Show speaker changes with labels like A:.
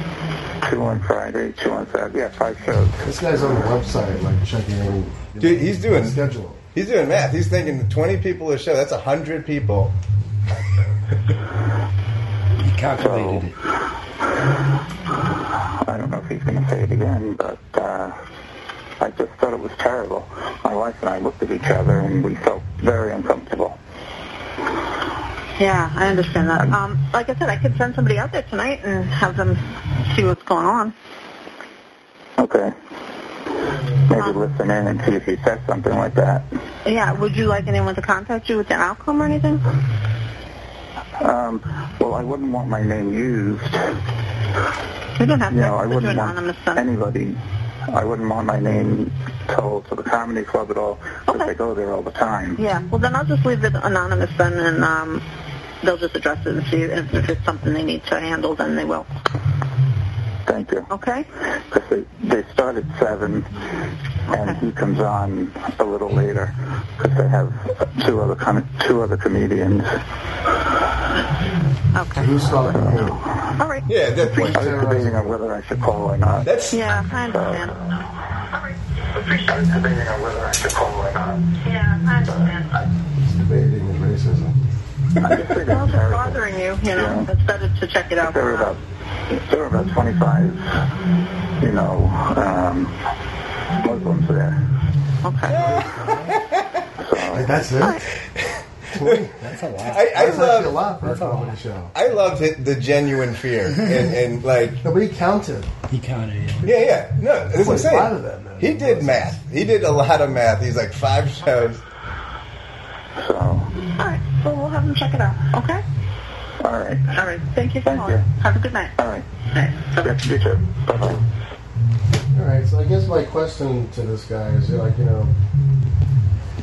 A: two on Friday, two on Saturday. Yeah, five shows.
B: This guy's on the website, like checking in.
C: Dude, he's doing-
B: the schedule.
C: He's doing math. He's thinking twenty people a show. That's hundred people.
D: He calculated it.
A: I don't know if he's going to say it again, but uh, I just thought it was terrible. My wife and I looked at each other and we felt very uncomfortable.
E: Yeah, I understand that. Um, like I said, I could send somebody out there tonight and have them see what's going on.
A: Okay. Maybe listen in and see if he says something like that.
E: Um, Yeah, would you like anyone to contact you with an outcome or anything?
A: Um, well, I wouldn't want my name used.
E: You don't have
A: You
E: to.
A: know, I
E: It's
A: wouldn't
E: an
A: want anybody. I wouldn't want my name told to the comedy club at all because I go there all the time.
E: Yeah, well then I'll just leave it anonymous then, and um, they'll just address it and see if, if it's something they need to handle. Then they will.
A: Thank you.
E: Okay.
A: Because they, they start at 7, and he comes on a little later because they have two other, com- two other comedians.
E: Okay.
B: Who started
E: All right.
C: Yeah, at that point.
A: I was debating on whether I should call or not.
C: That's
E: Yeah, I understand.
A: I was debating on whether I should call or not.
E: Yeah, I understand.
B: Debating is racism.
A: I
E: Well,
A: just think it's
E: if it's
A: terrible.
E: bothering you, you know,
A: Yeah.
E: it's better to check it out.
A: There were about there were about 25, you know, um, Muslims there.
E: Okay.
D: That's
B: That's it.
D: a lot.
C: I, I
B: That's actually a
C: love.
B: lot for a comedy show.
C: I loved it, the genuine fear and, and like
B: Nobody counted.
D: He kind of.
C: yeah yeah no that's what I'm
B: There's a
C: saying.
B: lot of that, man.
C: He did math. He did a lot of math. He's like five shows.
A: So,
E: All right. Well, we'll have them check it out. Okay.
A: all right,
E: All right. Thank you so
A: Thank
E: much.
A: you.
E: Have a good night.
A: all right.
E: Bye.
A: Yeah, you too. Bye-bye.
B: All right, so I guess my question to this guy is like, you know,